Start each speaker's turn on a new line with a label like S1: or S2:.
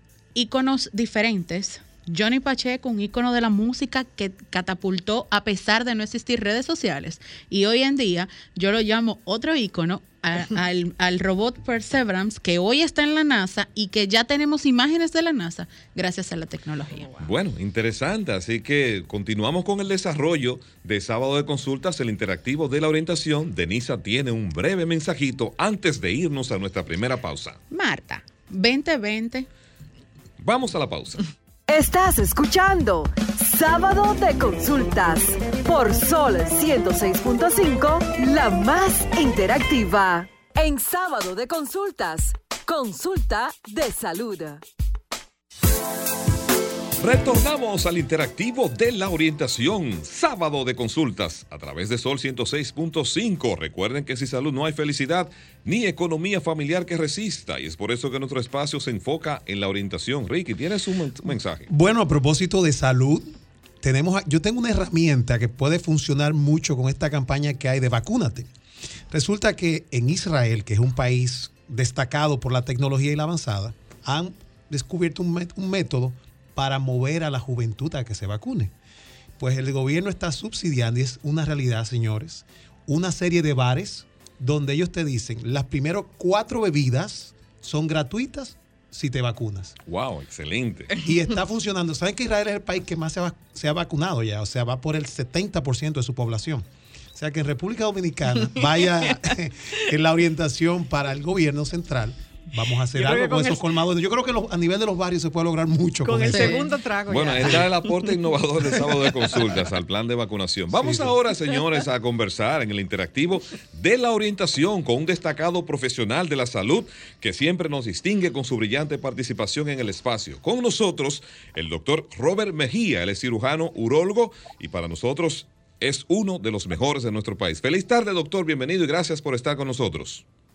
S1: iconos diferentes. Johnny Pacheco, un icono de la música que catapultó a pesar de no existir redes sociales. Y hoy en día yo lo llamo otro icono al, robot Perseverance que hoy está en la NASA y que ya tenemos imágenes de la NASA gracias a la tecnología.
S2: Bueno, interesante. Así que continuamos con el desarrollo de sábado de consultas, el interactivo de la orientación. Denisa tiene un breve mensajito antes de irnos a nuestra primera pausa.
S1: Marta, 2020.
S2: Vamos a la pausa.
S3: Estás escuchando Sábado de Consultas por Sol 106.5, la más interactiva. En Sábado de Consultas, consulta de salud.
S2: Retornamos al interactivo de la orientación, sábado de consultas a través de Sol 106.5. Recuerden que sin salud no hay felicidad ni economía familiar que resista y es por eso que nuestro espacio se enfoca en la orientación. Ricky, ¿tienes un mensaje?
S4: Bueno, a propósito de salud, tenemos, yo tengo una herramienta que puede funcionar mucho con esta campaña que hay de vacúnate. Resulta que en Israel, que es un país destacado por la tecnología y la avanzada, han descubierto un, método para mover a la juventud a que se vacune. Pues el gobierno está subsidiando, y es una realidad, señores, una serie de bares donde ellos te dicen, las primeras cuatro bebidas son gratuitas si te vacunas.
S2: Wow, excelente.
S4: Y está funcionando. ¿Saben que Israel es el país que más se ha, se ha vacunado ya? O sea, va por el 70% de su población. O sea que en República Dominicana vaya en la orientación para el gobierno central Vamos a hacer algo con, esos colmados. Yo creo que a nivel de los barrios se puede lograr mucho
S5: con, el segundo trago.
S2: Bueno, está el aporte innovador del sábado de consultas al plan de vacunación. Vamos ahora, señores, a conversar en el interactivo de la orientación con un destacado profesional de la salud que siempre nos distingue con su brillante participación en el espacio. Con nosotros, el doctor Robert Mejía, él es cirujano, urólogo y para nosotros es uno de los mejores de nuestro país. Feliz tarde, doctor, bienvenido y gracias por estar con nosotros.